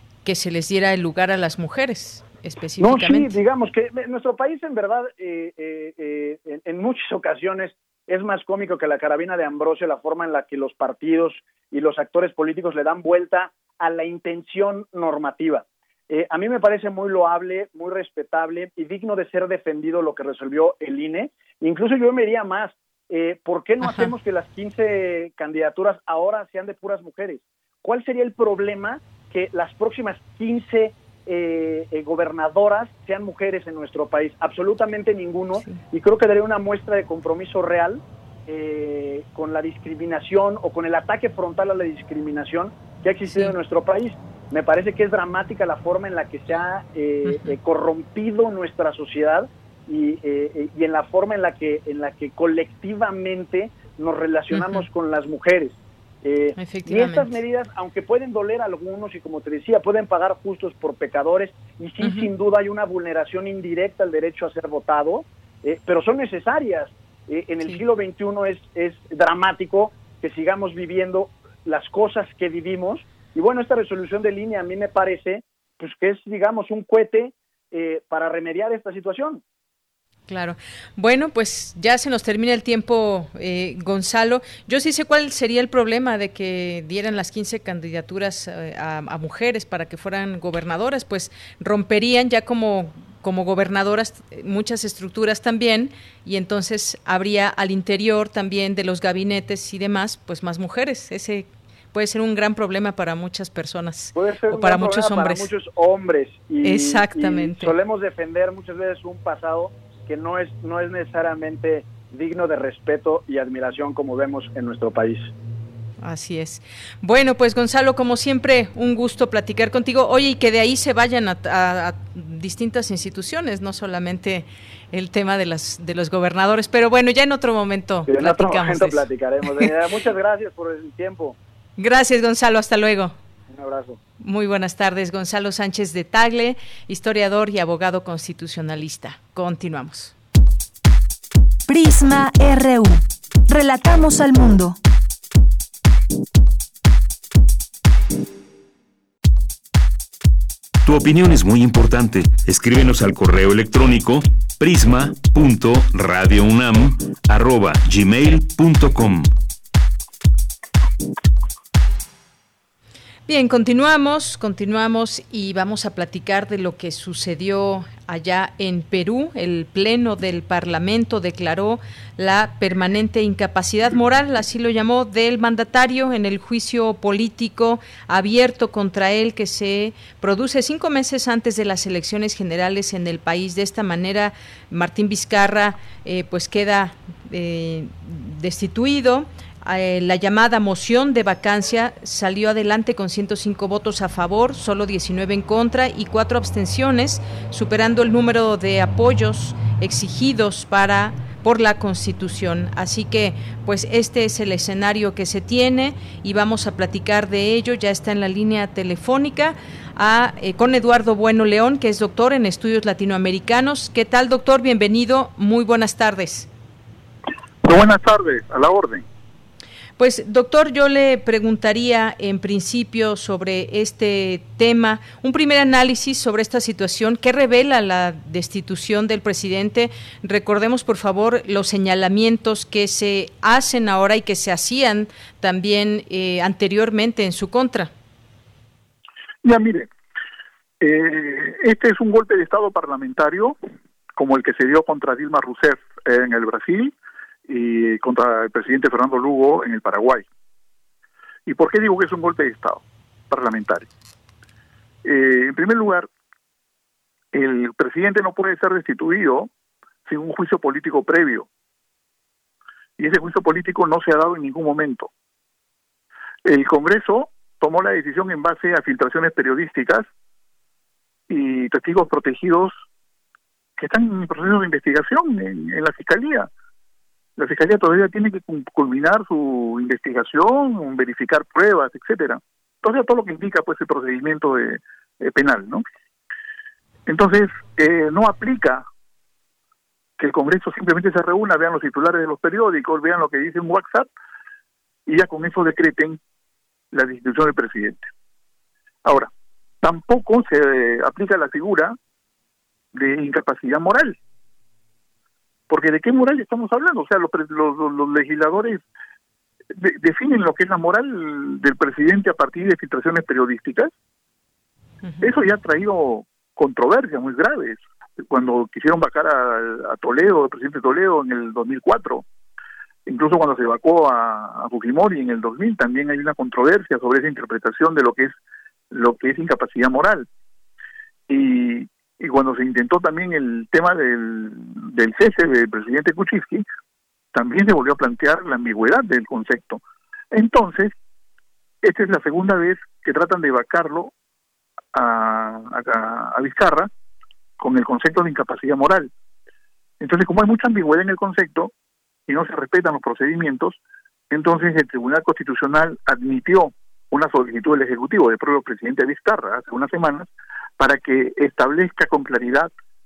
que se les diera el lugar a las mujeres específicamente. No, sí, digamos que nuestro país en verdad eh, en, muchas ocasiones es más cómico que la carabina de Ambrosio la forma en la que los partidos y los actores políticos le dan vuelta a la intención normativa. Eh, a mí me parece muy loable, muy respetable y digno de ser defendido lo que resolvió el INE. Incluso yo me diría más, eh, ¿por qué no hacemos que las 15 candidaturas ahora sean de puras mujeres? ¿Cuál sería el problema que las próximas 15 eh, gobernadoras sean mujeres en nuestro país? Absolutamente ninguno. Y creo que daría una muestra de compromiso real con la discriminación o con el ataque frontal a la discriminación que ha existido en nuestro país. Me parece que es dramática la forma en la que se ha eh, eh, corrompido nuestra sociedad y, eh, y, en la forma en la que en la que colectivamente nos relacionamos con las mujeres. y estas medidas, aunque pueden doler a algunos y como te decía, pueden pagar justos por pecadores y sí, sin duda hay una vulneración indirecta al derecho a ser votado, pero son necesarias. en el siglo XXI es, es dramático que sigamos viviendo las cosas que vivimos y bueno, esta resolución de línea a mí me parece pues que es, digamos, un cohete eh, para remediar esta situación. Claro. Bueno, pues ya se nos termina el tiempo, eh, Gonzalo. Yo sí sé cuál sería el problema de que dieran las 15 candidaturas eh, a, mujeres para que fueran gobernadoras, pues romperían ya como como gobernadoras muchas estructuras también y entonces habría al interior también de los gabinetes y demás pues más mujeres ese puede ser un gran problema para muchas personas o para muchos hombres. Para muchos hombres. Y, Exactamente. solemos defender muchas veces un pasado que no es, no es necesariamente digno de respeto y admiración como vemos en nuestro país. Así es. Bueno, pues Gonzalo, como siempre, un gusto platicar contigo. Oye, y que de ahí se vayan a, distintas instituciones, no solamente el tema de las de los gobernadores, pero bueno, ya en otro momento en otro momento platicaremos. Muchas gracias por el tiempo. Gracias, Gonzalo. Hasta luego. Un abrazo. Muy buenas tardes. Gonzalo Sánchez de Tagle, historiador y abogado constitucionalista. Continuamos. Prisma RU. Relatamos al mundo. Tu opinión es muy importante. Escríbenos al correo electrónico prisma.radiounam@gmail.com. Bien, continuamos, continuamos y vamos a platicar de lo que sucedió allá en Perú. El Pleno del Parlamento declaró la permanente incapacidad moral, así lo llamó, del mandatario en el juicio político abierto contra él que se produce cinco meses antes de las elecciones generales en el país. De esta manera, Martín Vizcarra eh, pues queda eh, destituido eh, la llamada moción de vacancia salió adelante con 105 votos a favor, solo 19 en contra y cuatro abstenciones, superando el número de apoyos exigidos para por la Constitución. Así que, pues este es el escenario que se tiene y vamos a platicar de ello. Ya está en la línea telefónica a, eh, con Eduardo Bueno León, que es doctor en estudios latinoamericanos. ¿Qué tal, doctor? Bienvenido. Muy buenas tardes. Muy buenas tardes, a la orden. Pues doctor, yo le preguntaría en principio sobre este tema, un primer análisis sobre esta situación, ¿qué revela la destitución del presidente? Recordemos por favor los señalamientos que se hacen ahora y que se hacían también eh, anteriormente en su contra. Ya mire, eh, este es un golpe de Estado parlamentario como el que se dio contra Dilma Rousseff en el Brasil, y contra el presidente Fernando Lugo en el Paraguay. ¿Y por qué digo que es un golpe de Estado parlamentario? Eh, en primer lugar, el presidente no puede ser destituido sin un juicio político previo. Y ese juicio político no se ha dado en ningún momento. El Congreso tomó la decisión en base a filtraciones periodísticas y testigos protegidos que están en proceso de investigación en la Fiscalía la fiscalía todavía tiene que culminar su investigación, verificar pruebas, etcétera. Entonces todo lo que indica pues el procedimiento de, penal, ¿no? Entonces eh, no aplica que el Congreso simplemente se reúna, vean los titulares de los periódicos, vean lo que dice en WhatsApp y ya con eso decreten la destitución del presidente. Ahora, tampoco se aplica la figura de incapacidad moral porque ¿de qué moral estamos hablando? O sea, los, los, legisladores definen lo que es la moral del presidente a partir de filtraciones periodísticas. Eso ya ha traído controversias muy graves. Cuando quisieron vacar a, Toledo, el presidente Toledo en el 2004, incluso cuando se evacuó a, a, Fujimori en el 2000, también hay una controversia sobre esa interpretación de lo que es lo que es incapacidad moral. Y y cuando se intentó también el tema del, del cese del presidente Kuczynski, también se volvió a plantear la ambigüedad del concepto. Entonces, esta es la segunda vez que tratan de vacarlo a, a, Vizcarra con el concepto de incapacidad moral. Entonces, como hay mucha ambigüedad en el concepto y no se respetan los procedimientos, entonces el Tribunal Constitucional admitió una solicitud del Ejecutivo del propio presidente Vizcarra hace unas semanas para que establezca con claridad